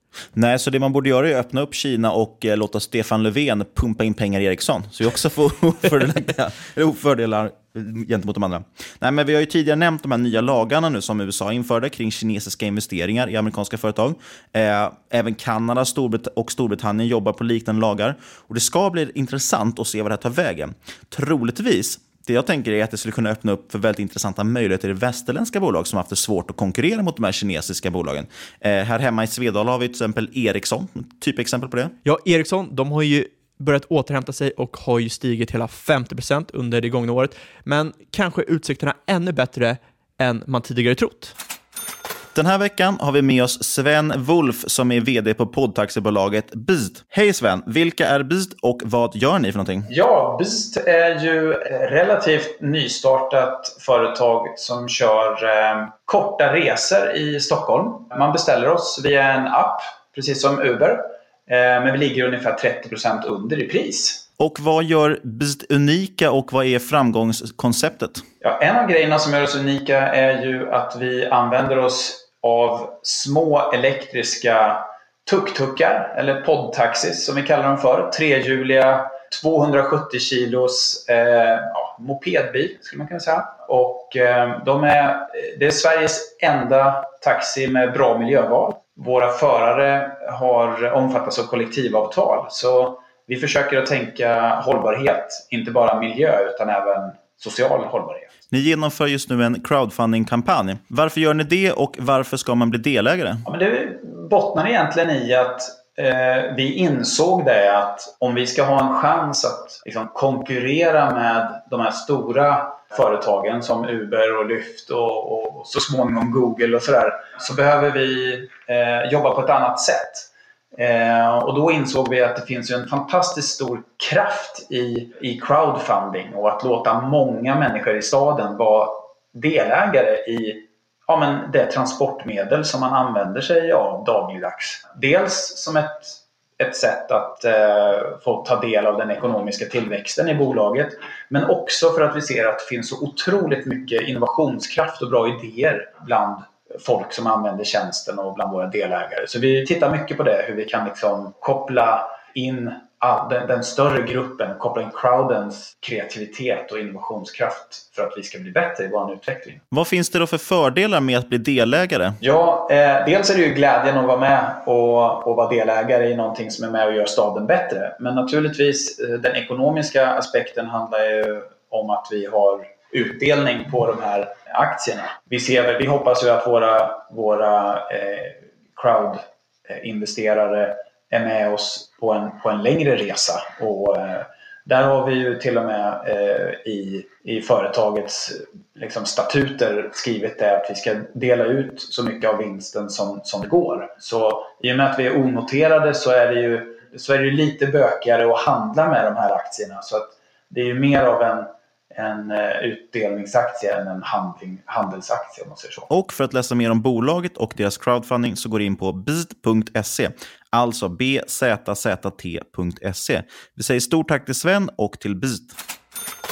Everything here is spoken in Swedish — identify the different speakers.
Speaker 1: Nej, så det man borde göra är att öppna upp Kina och eh, låta Stefan Löfven pumpa in pengar i Ericsson. Så vi också får ofördelar fördelar gentemot de andra. Nej, men vi har ju tidigare nämnt de här nya lagarna nu som USA införde kring kinesiska investeringar i amerikanska företag. Eh, även Kanada Storbrit och Storbritannien jobbar på liknande lagar. Och Det ska bli intressant att se vad det här tar vägen. Troligtvis det jag tänker är att det skulle kunna öppna upp för väldigt intressanta möjligheter i västerländska bolag som haft det svårt att konkurrera mot de här kinesiska bolagen. Eh, här hemma i Svedala har vi till exempel Ericsson, typexempel på det.
Speaker 2: Ja, Ericsson, de har ju börjat återhämta sig och har ju stigit hela 50% under det gångna året, men kanske utsikterna ännu bättre än man tidigare trott.
Speaker 1: Den här veckan har vi med oss Sven Wolf som är vd på poddtaxibolaget Beast. Hej Sven, vilka är Beast och vad gör ni för någonting?
Speaker 3: Ja, Beast är ju relativt nystartat företag som kör eh, korta resor i Stockholm. Man beställer oss via en app, precis som Uber. Eh, men vi ligger ungefär 30% under i pris.
Speaker 1: Och vad gör Beast unika och vad är framgångskonceptet?
Speaker 3: Ja, en av grejerna som gör oss unika är ju att vi använder oss av små elektriska tuk-tukar, eller poddtaxis som vi kallar dem för. Trehjuliga, 270 kilos eh, ja, mopedbil skulle man kunna säga. Och eh, de är, eh, det är Sveriges enda taxi med bra miljöval. Våra förare har omfattas av kollektivavtal. Så vi försöker att tänka hållbarhet, inte bara miljö utan även social hållbarhet.
Speaker 1: Ni genomför just nu en crowdfunding-kampanj. Varför gör ni det och varför ska man bli delägare?
Speaker 3: Ja, men det bottnar egentligen i att eh, vi insåg det att om vi ska ha en chans att liksom, konkurrera med de här stora företagen som Uber och Lyft och, och så småningom Google och sådär så behöver vi eh, jobba på ett annat sätt. Eh, och då insåg vi att det finns en fantastiskt stor kraft i, i crowdfunding och att låta många människor i staden vara delägare i ja, men det transportmedel som man använder sig av dagligdags. Dels som ett, ett sätt att eh, få ta del av den ekonomiska tillväxten i bolaget men också för att vi ser att det finns så otroligt mycket innovationskraft och bra idéer bland folk som använder tjänsten och bland våra delägare. Så vi tittar mycket på det, hur vi kan liksom koppla in den, den, större gruppen, koppla in crowdens kreativitet och innovationskraft för att vi ska bli bättre i vår utveckling.
Speaker 1: Vad finns det då för fördelar med att bli delägare?
Speaker 3: Ja, eh, dels är det ju glädjen att vara med och, och vara delägare i någonting som är med och gör staden bättre. Men naturligtvis, eh, den ekonomiska aspekten handlar ju om att vi har utdelning på de här aktierna. Vi, ser, vi hoppas ju att våra, våra eh, crowd-investerare är med oss på en, på en längre resa. Och, eh, där har vi ju till och med eh, i, i företagets liksom, statuter skrivit det att vi ska dela ut så mycket av vinsten som, som det går. Så i och med att vi är onoterade så är det ju, så är det ju lite bökigare att handla med de här aktierna. Så att det är ju mer av en en eh, utdelningsaktie än en handling, handelsaktie om man säger så.
Speaker 1: Och för att läsa mer om bolaget och deras crowdfunding så går du in på bit.se, alltså bzzt.se. Vi säger stort tack till Sven och till Bit.